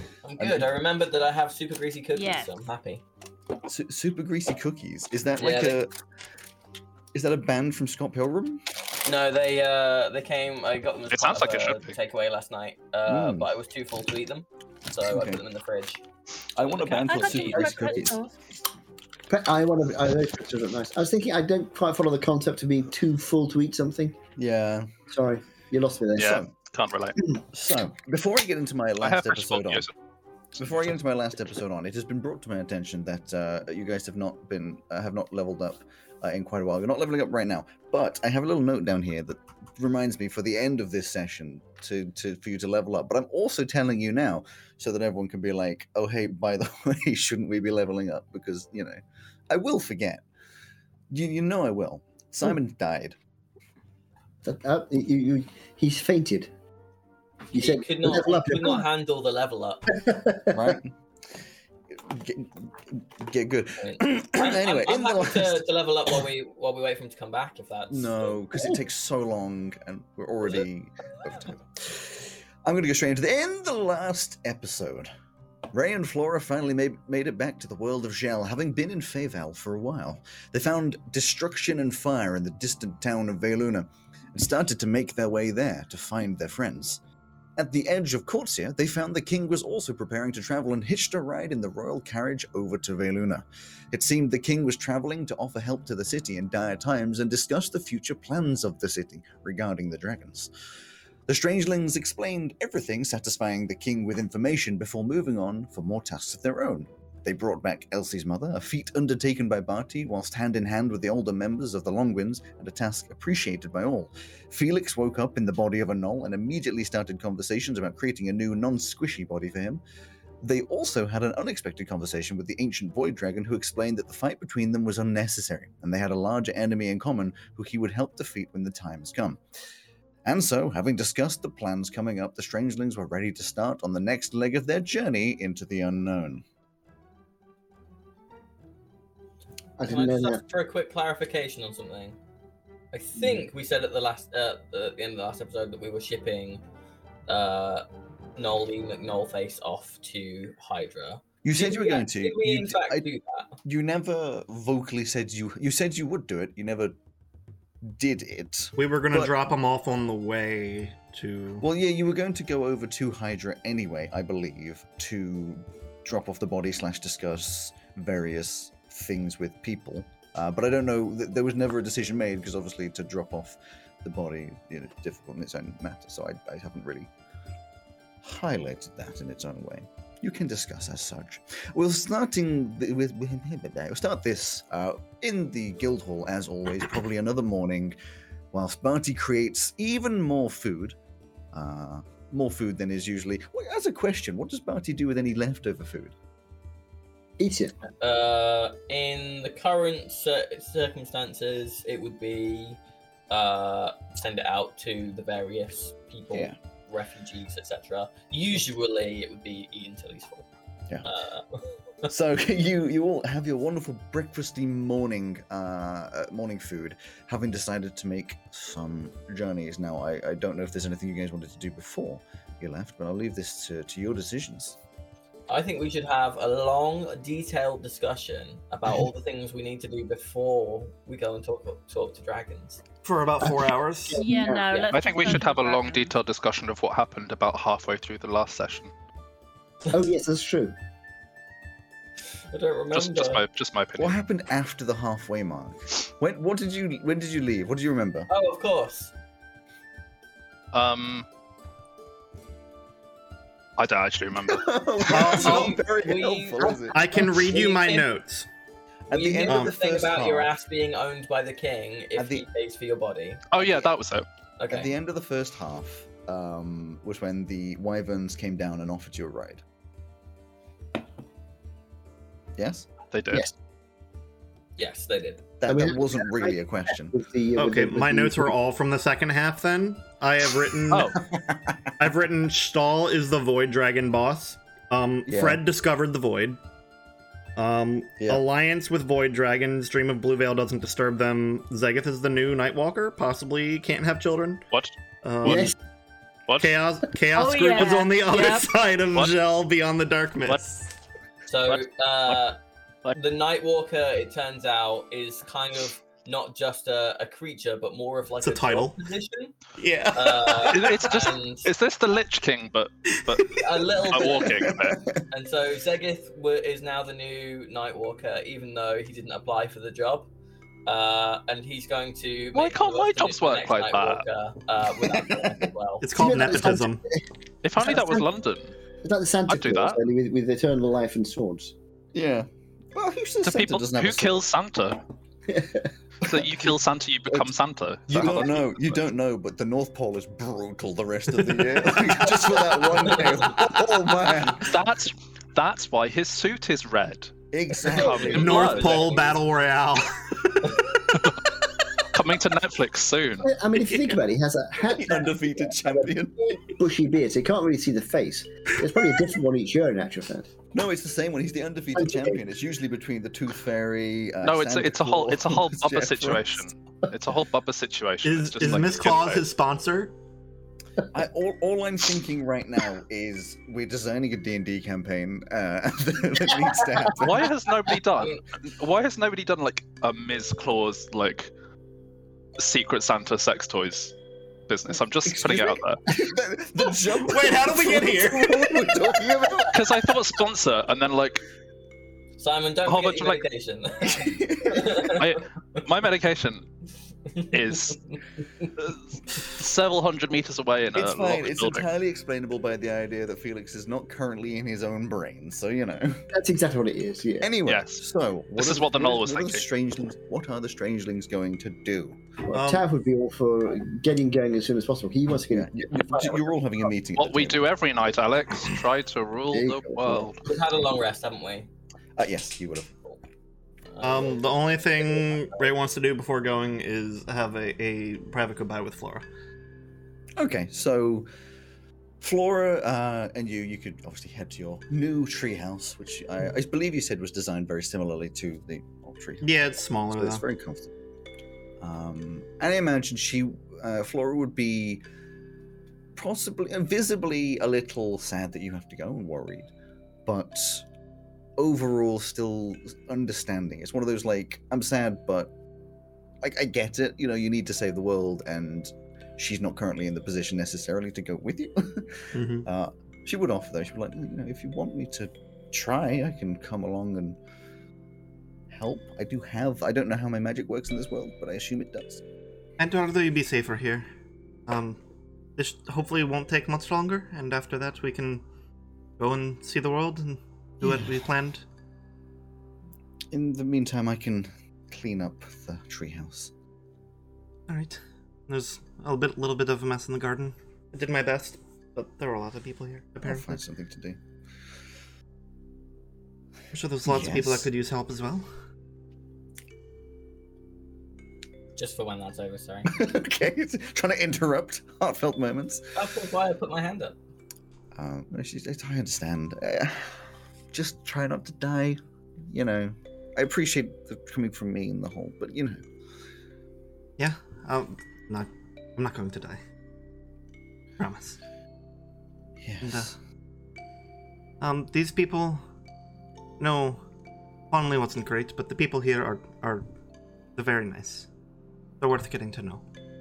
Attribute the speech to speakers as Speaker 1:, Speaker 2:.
Speaker 1: I'm good. I remembered that I have super greasy cookies,
Speaker 2: Yes.
Speaker 1: so I'm happy.
Speaker 3: Su- super greasy cookies. Is that like
Speaker 1: Yeah.
Speaker 3: a? Is that a band from Scott Pilgrim?
Speaker 1: No, they uh they came. I got them as
Speaker 4: It
Speaker 1: part
Speaker 4: sounds like
Speaker 1: of
Speaker 4: it
Speaker 1: a
Speaker 4: should be.
Speaker 1: takeaway last night, uh,
Speaker 3: Mm.
Speaker 1: but I was too full to eat them, so I
Speaker 3: Okay.
Speaker 1: put them in the fridge.
Speaker 3: I want a band
Speaker 2: I
Speaker 3: called
Speaker 2: got
Speaker 3: Super
Speaker 2: you for my
Speaker 3: Greasy Cookies.
Speaker 2: pretzels.
Speaker 5: Pe- I want to. I, those pictures look nice. I was thinking I don't quite follow the concept of being too full to eat something.
Speaker 3: Yeah.
Speaker 5: Sorry, you lost me there.
Speaker 4: Yeah, can't relate.
Speaker 3: So before I get into my
Speaker 4: I have
Speaker 3: last
Speaker 4: principal
Speaker 3: episode on,
Speaker 4: views.
Speaker 3: Before I get into my last episode on, it has been brought to my attention that uh, you guys have not been uh, have not leveled up uh, in quite a while. You're not leveling up right now, but I have a little note down here that reminds me for the end of this session to, to for you to level up. But I'm also telling you now so that everyone can be like, oh hey, by the way, shouldn't we be leveling up? Because you know, I will forget. You you know I will.
Speaker 1: Hmm.
Speaker 3: Simon died.
Speaker 5: That- uh, you, you, he's fainted.
Speaker 1: You
Speaker 5: You said
Speaker 1: could not,
Speaker 5: level up
Speaker 1: you
Speaker 5: your
Speaker 1: could not
Speaker 5: card.
Speaker 1: handle the level up.
Speaker 3: right? Get, get good.
Speaker 1: I mean, I'm,
Speaker 3: anyway,
Speaker 1: I'm,
Speaker 3: in
Speaker 1: I'm
Speaker 3: the
Speaker 1: happy
Speaker 3: last-
Speaker 1: to, to level up while we while we wait for him to come back. If that's
Speaker 3: No, because it takes so long, and we're already over time. I'm going to go straight into the in the last episode. Ray and Flora finally made, made it back to the world of Gel, having been in Faval for a while. They found destruction and fire in the distant town of Veluna, and started to make their way there to find their friends. At the edge of Corsia, they found the king was also preparing to travel and hitched a ride in the royal carriage over to Veluna. It seemed the king was traveling to offer help to the city in dire times and discuss the future plans of the city regarding the dragons. The strangelings explained everything, satisfying the king with information before moving on for more tasks of their own. They brought back Elsie's mother, a feat undertaken by Barty, whilst hand in hand with the older members of the Longwinds, and a task appreciated by all. Felix woke up in the body of a knoll and immediately started conversations about creating a new non squishy body for him. They also had an unexpected conversation with the ancient void dragon, who explained that the fight between them was unnecessary, and they had a larger enemy in common who he would help defeat when the time has come. And so, having discussed the plans coming up, the Strangelings were ready to start on the next leg of their journey into the unknown.
Speaker 5: I
Speaker 1: Can I
Speaker 5: didn't know
Speaker 1: just
Speaker 5: that.
Speaker 1: ask for a quick clarification on something? I
Speaker 3: Hmm.
Speaker 1: think we said at the last uh, at the end of the last episode that we were shipping uh Nolly McNollface off to Hydra.
Speaker 3: You
Speaker 1: Did
Speaker 3: said you were
Speaker 1: we
Speaker 3: going
Speaker 1: act-
Speaker 3: to.
Speaker 1: Did we
Speaker 3: you,
Speaker 1: in
Speaker 3: d-
Speaker 1: fact
Speaker 3: I-
Speaker 1: do that?
Speaker 3: you never vocally said you. You said you would do it. You never did it.
Speaker 6: We were gonna
Speaker 3: But-
Speaker 6: drop him off on the way to.
Speaker 3: Well, yeah, you were going to go over to Hydra anyway, I believe, to drop off the body slash discuss various things with people. Uh, but I don't know. Th- there was never a decision made because obviously to drop off the body, you know, difficult in its own matter. So I, I haven't really highlighted that in its own way. You can discuss as such. We'll starting th- with, with we'll start this uh, in the Guildhall as always, probably another morning, whilst Barty creates even more food uh, more food than is usually. Well, as a question, what does Barty do with any leftover food?
Speaker 5: Eat it.
Speaker 1: Uh, in the current cir- circumstances, it would be uh, send it out to the various people,
Speaker 3: Yeah.
Speaker 1: refugees, etc. Usually, it would be eaten till he's full.
Speaker 3: Yeah.
Speaker 1: Uh,
Speaker 3: so you you all have your wonderful breakfasty morning uh, uh, morning food, having decided to make some journeys. Now I, I don't know if there's anything you guys wanted to do before you left, but I'll leave this to, to your decisions.
Speaker 1: I think we should have a long, detailed discussion about all the things we need to do before we go and talk talk to dragons.
Speaker 6: for about four hours.
Speaker 2: Yeah, no.
Speaker 5: Yeah.
Speaker 2: Let's
Speaker 4: I think we
Speaker 2: go
Speaker 4: should
Speaker 2: to
Speaker 4: have a
Speaker 2: the
Speaker 4: long,
Speaker 2: bathroom.
Speaker 4: detailed discussion of what happened about halfway through the last session.
Speaker 5: Oh yes, that's true.
Speaker 1: I don't remember.
Speaker 4: Just, just my, just my
Speaker 3: What
Speaker 4: opinion.
Speaker 3: happened after the halfway mark? When what did you when did you leave? What do you remember?
Speaker 1: Oh, of course.
Speaker 4: Um, I don't actually remember.
Speaker 3: That's not very
Speaker 1: we-
Speaker 3: helpful, is it?
Speaker 6: I can read you my
Speaker 1: Sleeping.
Speaker 6: notes.
Speaker 3: At
Speaker 1: We
Speaker 3: the
Speaker 1: knew
Speaker 3: end of the
Speaker 1: thing
Speaker 3: first
Speaker 1: about your
Speaker 3: half-
Speaker 1: ass being owned by the king
Speaker 3: At
Speaker 1: if
Speaker 3: the-
Speaker 1: he pays for your body.
Speaker 4: oh yeah, that was it.
Speaker 1: Okay.
Speaker 3: At the end of the first half um, was when the wyverns came down and offered you a ride. Yes,
Speaker 4: They did.
Speaker 5: Yes.
Speaker 1: Yes, they did.
Speaker 3: that,
Speaker 5: I mean,
Speaker 3: that wasn't
Speaker 5: yeah,
Speaker 3: really a question.
Speaker 5: With the, uh, with
Speaker 6: Okay,
Speaker 5: the- with
Speaker 6: my
Speaker 5: the-
Speaker 6: notes were all from the second half. Then I have written.
Speaker 4: Oh,
Speaker 6: I've written. Stahl is the Void Dragon boss. Um,
Speaker 3: Yeah.
Speaker 6: Fred discovered the Void. Um,
Speaker 3: Yeah.
Speaker 6: Alliance with Void Dragons. Dream of Blue Veil doesn't disturb them. Zegith is the new Nightwalker. Possibly can't have children.
Speaker 4: What?
Speaker 6: Um,
Speaker 5: Yes.
Speaker 4: What?
Speaker 6: Chaos Chaos
Speaker 2: Oh,
Speaker 6: Group
Speaker 2: yeah.
Speaker 6: is on the other
Speaker 2: Yep.
Speaker 6: side of
Speaker 4: What?
Speaker 6: Gel Beyond the Dark Mist.
Speaker 4: What?
Speaker 1: So
Speaker 4: What?
Speaker 1: Uh,
Speaker 4: What?
Speaker 1: the Nightwalker, it turns out, is kind of not just a, a creature, but more of like
Speaker 6: It's a
Speaker 1: job
Speaker 6: title.
Speaker 1: position.
Speaker 6: Yeah.
Speaker 1: Uh,
Speaker 4: It- it's just-
Speaker 1: and
Speaker 4: Is this the Lich King, but but
Speaker 1: a little
Speaker 4: a
Speaker 1: bit.
Speaker 4: walking bit?
Speaker 1: And so Zegith w- is now the new Nightwalker, even though he didn't apply for the job. Uh, and he's going to.
Speaker 4: Why
Speaker 1: make
Speaker 4: can't
Speaker 1: the
Speaker 4: my
Speaker 1: next
Speaker 4: jobs work like that?
Speaker 1: Nightwalker, Uh, without the as well.
Speaker 6: it's called
Speaker 5: Yeah, that-
Speaker 6: nepotism.
Speaker 4: If only that was London.
Speaker 5: It's like the Santa
Speaker 4: I'd do
Speaker 5: Claus
Speaker 4: that.
Speaker 5: only with, with eternal life and swords.
Speaker 3: yeah. Well, who says
Speaker 4: To
Speaker 3: Santa
Speaker 4: people
Speaker 3: doesn't have
Speaker 4: who
Speaker 3: a sword?
Speaker 4: kills Santa. So you kill Santa, you become Santa. Is
Speaker 3: You
Speaker 4: that how
Speaker 3: don't
Speaker 4: that
Speaker 3: know. You don't know, but the North Pole is brutal the rest of the year. Just for that one day. Oh man.
Speaker 4: That's that's why his suit is red.
Speaker 3: Exactly.
Speaker 4: Come blood.
Speaker 6: North Pole Battle Royale.
Speaker 4: Coming to Netflix soon.
Speaker 5: I mean, if you think about it, he has a hat,
Speaker 3: Undefeated champion.
Speaker 5: bushy beard, so you can't really see the face. There's probably a different one each year, in actual fact.
Speaker 3: No, it's the same one. He's the undefeated
Speaker 5: Okay.
Speaker 3: champion. It's usually between the Tooth Fairy. Uh,
Speaker 4: No, it's a,
Speaker 3: Santa
Speaker 4: it's a whole it's a whole
Speaker 3: Claus,
Speaker 4: bubba
Speaker 3: Jeff
Speaker 4: situation. It's a whole bubba situation.
Speaker 6: Is
Speaker 4: It's just
Speaker 6: is
Speaker 4: like
Speaker 6: Miss
Speaker 4: you can
Speaker 6: Claus
Speaker 4: vote.
Speaker 6: his sponsor?
Speaker 3: Ross. I, all, all I'm thinking right now is we're designing a D&D campaign uh, that needs to happen.
Speaker 4: Why has nobody done? Why has nobody done like a Ms. Claus like secret Santa sex toys business? I'm just
Speaker 3: Excuse
Speaker 4: putting it
Speaker 3: me?
Speaker 4: out there
Speaker 3: the, the jump.
Speaker 6: Wait, how did we get here?
Speaker 3: What we're talking about?
Speaker 4: because I thought sponsor, and then like
Speaker 1: Simon, don't
Speaker 4: How
Speaker 1: forget your
Speaker 4: much, like-
Speaker 1: medication.
Speaker 4: I, my medication is uh, several hundred meters away in
Speaker 3: It's fine.
Speaker 4: a locked
Speaker 3: It's
Speaker 4: building.
Speaker 3: entirely explainable by the idea that Felix is not currently in his own brain. So you know.
Speaker 5: That's exactly what it is. Yeah.
Speaker 3: Anyway,
Speaker 4: Yes.
Speaker 3: so what
Speaker 4: This
Speaker 3: are-
Speaker 4: is what the
Speaker 3: are-
Speaker 4: Knoll was
Speaker 3: what are the
Speaker 4: thinking.
Speaker 3: Strangelings, what are the Strangelings going to do?
Speaker 5: Well,
Speaker 6: Um,
Speaker 5: Tav would be all for getting going as soon as possible. He wants to
Speaker 3: Yeah,
Speaker 5: get.
Speaker 3: you- you're all having a meeting. at
Speaker 4: What
Speaker 3: the
Speaker 4: we
Speaker 3: table.
Speaker 4: do every night, Alex, try to rule the world.
Speaker 1: We've had a long rest, haven't we? Uh,
Speaker 3: Uh, yes, you would have.
Speaker 6: Um, the only thing Ray wants to do before going is have a, a private goodbye with Flora.
Speaker 3: Okay, so Flora uh, and you, you could obviously head to your new treehouse, which I, I believe you said was designed very similarly to the old treehouse.
Speaker 6: Yeah, it's smaller
Speaker 3: So it's
Speaker 6: though.
Speaker 3: very comfortable. Um, and I imagine she, uh, Flora, would be possibly, uh, visibly a little sad that you have to go and worried, but overall still understanding. It's one of those like, I'm sad, but like I get it. You know, you need to save the world, and she's not currently in the position necessarily to go with you.
Speaker 6: Mhm.
Speaker 3: Uh, she would offer though. She'd be like, you know, if you want me to try, I can come along and help. I do have. I don't know how my magic works in this world, but I assume it does.
Speaker 6: I'd rather you be safer here. Um, this hopefully won't take much longer, and after that we can go and see the world and do what we planned.
Speaker 3: In the meantime, I can clean up the treehouse.
Speaker 6: All right. There's a bit, little bit of a mess in the garden. I did my best, but there were a lot of people here.
Speaker 3: I'll
Speaker 6: Apparently,
Speaker 3: find something to do.
Speaker 6: I'm sure there's lots of people that
Speaker 3: Yes.
Speaker 6: could use help as well.
Speaker 1: Just for when that's over, sorry.
Speaker 3: okay, trying to interrupt heartfelt moments.
Speaker 1: That's Oh, why I put my hand up.
Speaker 3: Um, no, she's, I understand. Uh, just try not to die. You know, I appreciate the coming from me and the whole, but you know,
Speaker 6: Yeah. Um. Not. I'm not going to die. Promise. uh,
Speaker 3: yes.
Speaker 6: Um, these people know Honley wasn't great, but the people here are are they're very nice. They're worth getting to know.